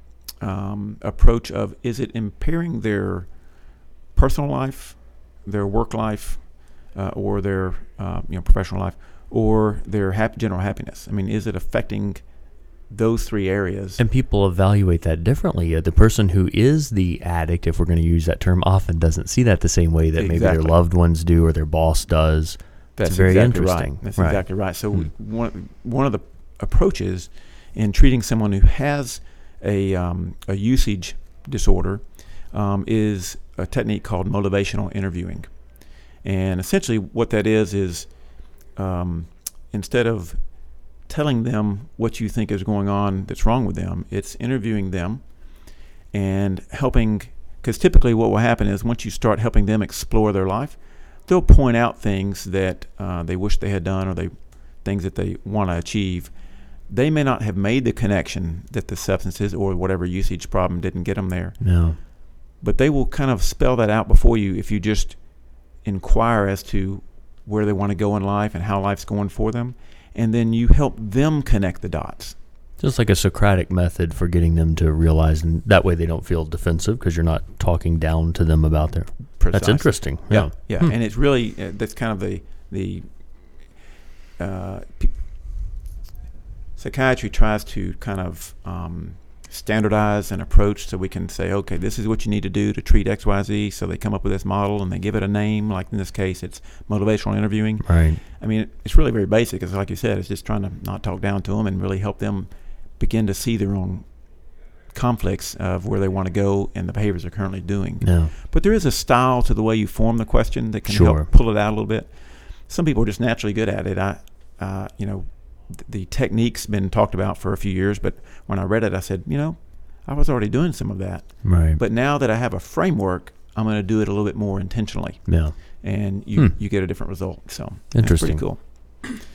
um, approach of is it impairing their personal life, their work life, uh, or their uh, you know professional life, or their hap- general happiness? I mean, is it affecting those three areas? And people evaluate that differently. Uh, the person who is the addict, if we're going to use that term, often doesn't see that the same way that maybe their Exactly. loved ones do or their boss does. That's very interesting. Right. That's Right. exactly right. So Hmm. one one of the approaches in treating someone who has a um, a usage disorder um, is a technique called motivational interviewing, and essentially what that is is um, instead of telling them what you think is going on that's wrong with them, it's interviewing them and helping. Because typically, what will happen is once you start helping them explore their life, they'll point out things that uh, they wish they had done or they things that they want to achieve. They may not have made the connection that the substances or whatever usage problem didn't get them there, No. but they will kind of spell that out before you if you just inquire as to where they want to go in life and how life's going for them, and then you help them connect the dots. Just like a Socratic method for getting them to realize, and that way they don't feel defensive because you're not talking down to them about their. That's Precisely. interesting. Yeah, Yeah. yeah, Hmm. and it's really uh, that's kind of the the uh, pe- psychiatry tries to kind of um, standardize an approach so we can say, okay, this is what you need to do to treat XYZ. So they come up with this model and they give it a name. Like in this case, it's motivational interviewing. Right. I mean, it's really very basic. It's like you said, it's just trying to not talk down to them and really help them begin to see their own conflicts of where they want to go and the behaviors they're currently doing. No. But there is a style to the way you form the question that can Sure. help pull it out a little bit. Some people are just naturally good at it. I, uh, you know, th- the technique's been talked about for a few years, but when I read it, I said, you know, I was already doing some of that. Right. But now that I have a framework, I'm going to do it a little bit more intentionally, yeah. and you Hmm. you get a different result. So Interesting. that's pretty cool.